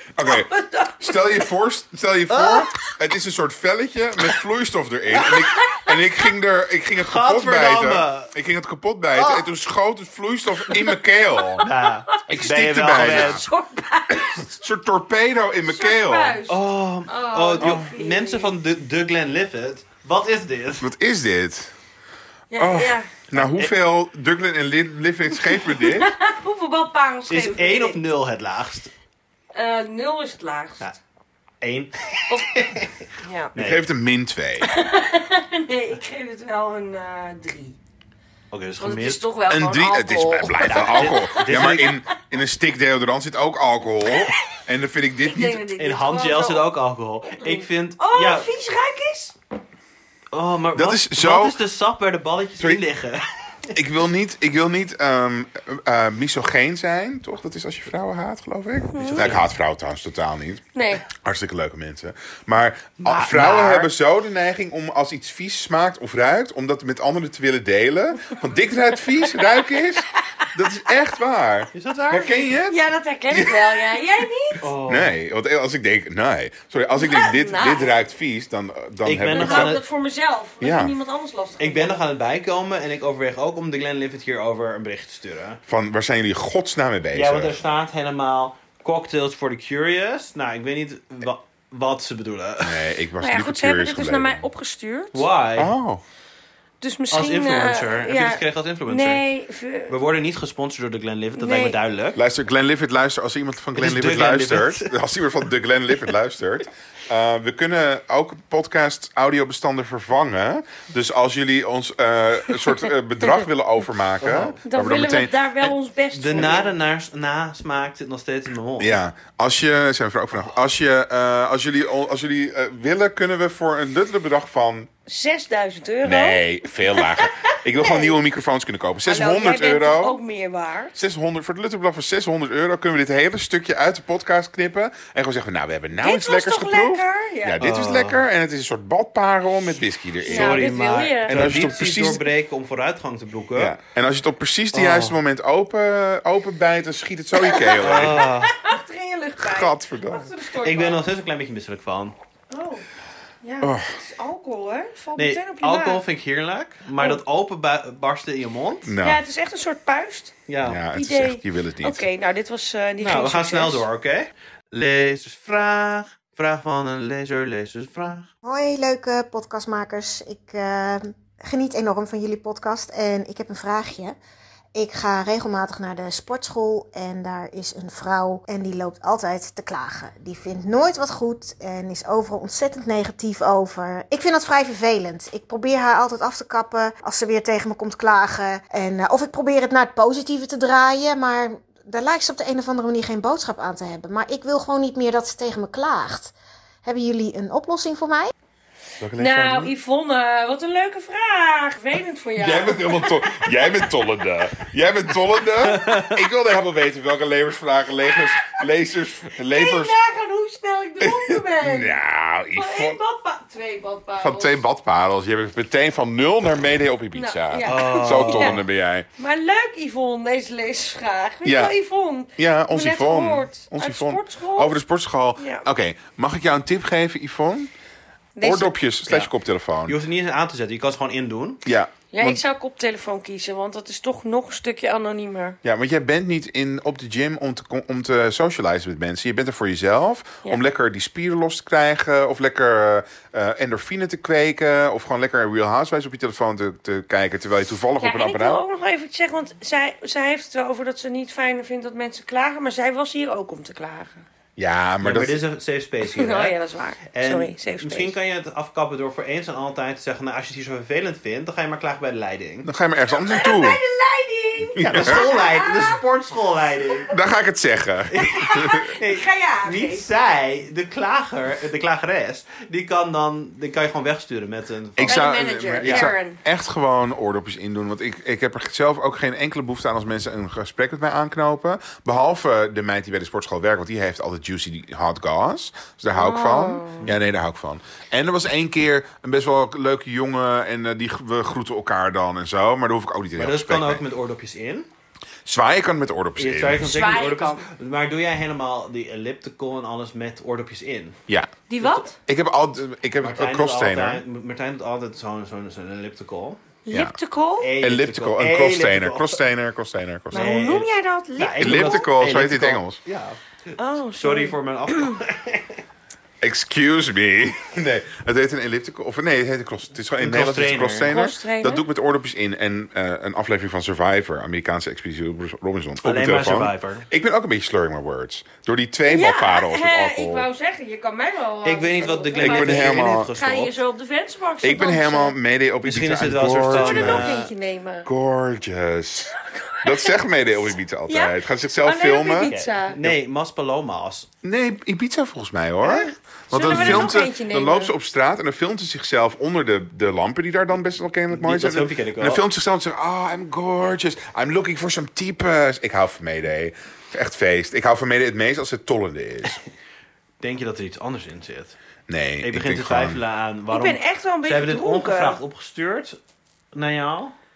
Oké, stel je voor, stel je voor het is een soort velletje met vloeistof erin. En ik, en ik, ging, er, ik ging het kapot Gadverdamme. Ah. bijten. Ik ging het kapot bijten en toen schoot het vloeistof in mijn keel. Ja, Ik ben je stiekte wel bijna. gewend. Een Soort buis. soort torpedo in mijn keel. Buis. Oh, oh, joh, mensen van de, de Glen Livet, wat is dit? Wat is dit? Ja, Oh. ja. Nou, hoeveel Duglin en Lin- Livits geven we dit? Hoeveel balparels Is geven we 1 dit? of 0 het laagst? Eh, nul is het laagst. Ja. 1. Ja. Ik Nee. geef het een min 2. Nee, ik geef het wel een eh drie. Oké, dus Want het is gemist. toch wel Een gewoon drie, het is alcohol. blijft wel alcohol. dit Ja, maar is- in, in een stick deodorant zit ook alcohol. En dan vind ik dit Ik denk dat niet... dit In dit handgel gewoon zit wel- ook alcohol. Ik vind. Oh, ja, vies ruik is? oh, maar Dat wat, is zo- wat is de sap waar de balletjes Sorry. in liggen? Ik wil niet, ik wil niet ehm, eh, eh, misogeen zijn, toch? Dat is als je vrouwen haat, geloof ik. Nou, ik haat vrouwen trouwens totaal niet. Nee. Hartstikke leuke mensen. Maar al- Maar- vrouwen maar- hebben zo de neiging om als iets vies smaakt of ruikt... om dat met anderen te willen delen. Want dik ruikt vies, ruik is. Dat is echt waar. Is dat waar? Herken je het? Ja, dat herken ik wel, ja. Jij niet? Oh. Nee, want als ik denk, nee. Sorry, als ik denk, dit, Nou. dit ruikt vies, dan, dan Ik heb ben Dan nog aan ik... hou ik het- dat voor mezelf. Dat Ja. ja. niemand anders lastig Ik ben nog aan het bijkomen en ik overweeg ook om de Glen Livet hierover een bericht te sturen. Van, waar zijn jullie in godsnaam mee bezig? Ja, want er staat helemaal cocktails for the curious. Nou, ik weet niet wa- wat ze bedoelen. Nee, ik was Nou ja, liever goed, ze hebben dit dus curious naar gebleven. mij opgestuurd. Why? Oh, Dus Als misschien... eh, influencer. Heb je ja. dit gekregen als influencer? Nee, v- We worden niet gesponsord door de Glen Livet, dat Nee. lijkt me duidelijk. luister, Glenn Lifford, luister. Als er iemand van Het Glenn is Lifford de Glenn luistert... Als iemand van de Glenn Lifford luistert... eh, we kunnen ook podcast audiobestanden vervangen. Dus als jullie ons eh, een soort eh, bedrag willen overmaken... waar we dan willen meteen- we daar wel ons best De voor nade doen. naars- nasmaak zit nog steeds in mijn mond. Ja, als je, zijn we er ook vanaf. Als, je, eh, als jullie, als jullie eh, willen, kunnen we voor een luttele bedrag van 6000 euro. Nee, veel lager. Ik wil gewoon nieuwe microfoons kunnen kopen. Hallo, 600 jij bent euro. toch ook meer waard. 600, voor het Lutterblad van 600 euro kunnen we dit hele stukje uit de podcast knippen. En gewoon zeggen, nou, we hebben nou Dit iets was lekkers toch geproefd. lekker? Ja, Ja. dit is Oh. lekker. En het is een soort badparel met whisky erin. Ja, Sorry, dit wil maar je. En als je het op tradities precies- doorbreken om vooruitgang te boeken. Ja. En als je het op precies het Oh. juiste moment open, openbijt, dan schiet het zo je keel in. Ah, Achter in je luchtpijp. Gadverdamme. Achter de stortbank. ik ben er nog steeds een klein beetje misselijk van. Oh. Ja, Oh. het is alcohol, hè? Het Valt Nee, meteen op je alcohol maag. vind ik heerlijk, maar Oh. dat openbarsten in je mond. Nou, Ja, ja, het is echt een soort puist. Ja. het is idee. echt, je wil het niet. Oké, nou, dit was eh niet Nou, geen we gaan succes. snel door, oké? Lezersvraag. Vraag van een lezer, lezersvraag. Hoi leuke podcastmakers. Ik eh, geniet enorm van jullie podcast en ik heb een vraagje. Ik ga regelmatig naar de sportschool en daar is een vrouw en die loopt altijd te klagen. Die vindt nooit wat goed en is overal ontzettend negatief over. Ik vind dat vrij vervelend. Ik probeer haar altijd af te kappen als ze weer tegen me komt klagen. En, eh, of ik probeer het naar het positieve te draaien, maar daar lijkt ze op de een of andere manier geen boodschap aan te hebben. Maar ik wil gewoon niet meer dat ze tegen me klaagt. Hebben jullie een oplossing voor mij? Welke leeftijd doen Nou, we? Yvonne, wat een leuke vraag. Wenend voor jou. Jij bent helemaal to Jij bent tollende. Jij bent tollende. Ik wilde helemaal weten welke leversvragen, levers, lezers, Kun je levers. nagaan hoe snel ik dronken ben? Nou, Van één Yvonne. badpa- Twee badpaden. Van twee badparels. Je bent meteen van nul naar mede op Ibiza. Nou, ja. Oh. Zo tollende ben jij. Maar leuk, Yvonne, deze leesvraag. Weet je Ja. wel, Yvonne? Ja, ons net Yvonne. gehoord. Ons Uit de Yvonne. sportschool. Over de sportschool. Ja. Oké, mag ik jou een tip geven, Yvonne? Deze- Oordopjes slash Ja. Je koptelefoon. hoeft het niet eens aan te zetten, je kan het gewoon indoen. Ja. Ja, ik Want, zou koptelefoon kiezen, want dat is toch nog een stukje anoniemer. ja, want jij bent niet in, op de gym om te, con- om te socializen met mensen. Je bent er voor jezelf. Ja. Om lekker die spieren los te krijgen. Of lekker eh endorfine te kweken. Of gewoon lekker Real Housewives op je telefoon te, te kijken. Terwijl je toevallig Ja, op een en ik wil apparaat... ook nog even iets zeggen, want zij, zij heeft het wel over dat ze niet fijn vindt dat mensen klagen, maar zij was hier ook om te klagen. Ja, Maar, maar ja, dat... maar dit is een safe space hier. hè? Oh ja, dat is waar. En Sorry, safe space. misschien kan je het afkappen door voor eens en altijd te zeggen... nou, als je het hier zo vervelend vindt, dan ga je maar klagen bij de leiding. Dan ga je maar ergens anders De naartoe. leiding! Ja, de schoolleiding, de sportschoolleiding. Dan ga ik het zeggen. Nee, Ga je aangeven. niet zij, de klager, de klageres, die kan, dan, die kan je gewoon wegsturen met een... Ik de zou, manager, maar ik zou Karen. echt gewoon oordopjes indoen. Want ik, ik heb er zelf ook geen enkele behoefte aan als mensen een gesprek met mij aanknopen. Behalve de meid die bij de sportschool werkt. Want die heeft altijd juicy hot gas. Dus daar hou ik van. Oh. Ja, nee, daar hou ik van. En er was één keer een best wel leuke jongen. En eh, die, g- we groeten elkaar dan en zo. Maar daar hoef ik ook niet in Maar heel dat Dus gesprek kan ook mee. met oordopjes in. Zwaaien kan met oordopjes Je in. twijfelt zeker met Zwaaien oordopjes. Maar doe jij helemaal die elliptical en alles met oordopjes in? Ja. Die wat? Ik heb, al, ik heb een doet crosstrainer. altijd- Martijn doet altijd zo'n zo'n zo'n elliptical. Elliptical? Elliptical, een crosstrainer. Crosstrainer, crosstrainer, Maar crosstrainer. hoe Nee, noem het- jij dat? Ja, ik Lip- noem dat Elliptical, zo heet het in Engels. Ja. Oh, sorry. Sorry voor mijn afkomst. Excuse me. Nee, het heet een elliptical. Of nee, het heet een cross. Het is gewoon in Een Nederland is het een crosstrainer. crosstrainer. Dat doe ik met oordopjes in. En eh, een aflevering van Survivor, Amerikaanse expeditie Robinson. Op Alleen mijn maar telefoon. Survivor. Ik ben ook een beetje slurring my words. Door die twee balparels met hè, alcohol. ik wou zeggen, je kan mij wel... eh, Ik weet niet wat de ben Glenn ik helemaal- heeft Ga je gestopt. zo op de vensterbank Ik ben helemaal mede op Misschien Ibiza is het aan wel een soort van, Zullen we er nog eh, eentje nemen? Gorgeous. Dat zegt mede op Ibiza altijd. Ja? Gaan zichzelf Alleen op filmen. Ibiza. pizza. Nee, Mas Palomas. Nee, Ibiza volgens mij hoor. Want Zullen dan, we er filmt nog ze, eentje dan nemen? loopt ze op straat en dan filmt ze zichzelf onder de, de lampen die daar dan best wel kennelijk mooi Die- dat zijn. filmpje ken ik en wel. dan filmt ze zichzelf en zegt, ah, I'm gorgeous. I'm looking for some types. Ik hou van Mayday. Echt feest. Ik hou van Mayday het meest als het tollende is. Denk je dat er iets anders in zit? Nee, Ik begin denk te gewoon- twijfelen aan waarom... Ik ben echt wel een Ze beetje hebben dit dronken. ongevraagd opgestuurd naar jou.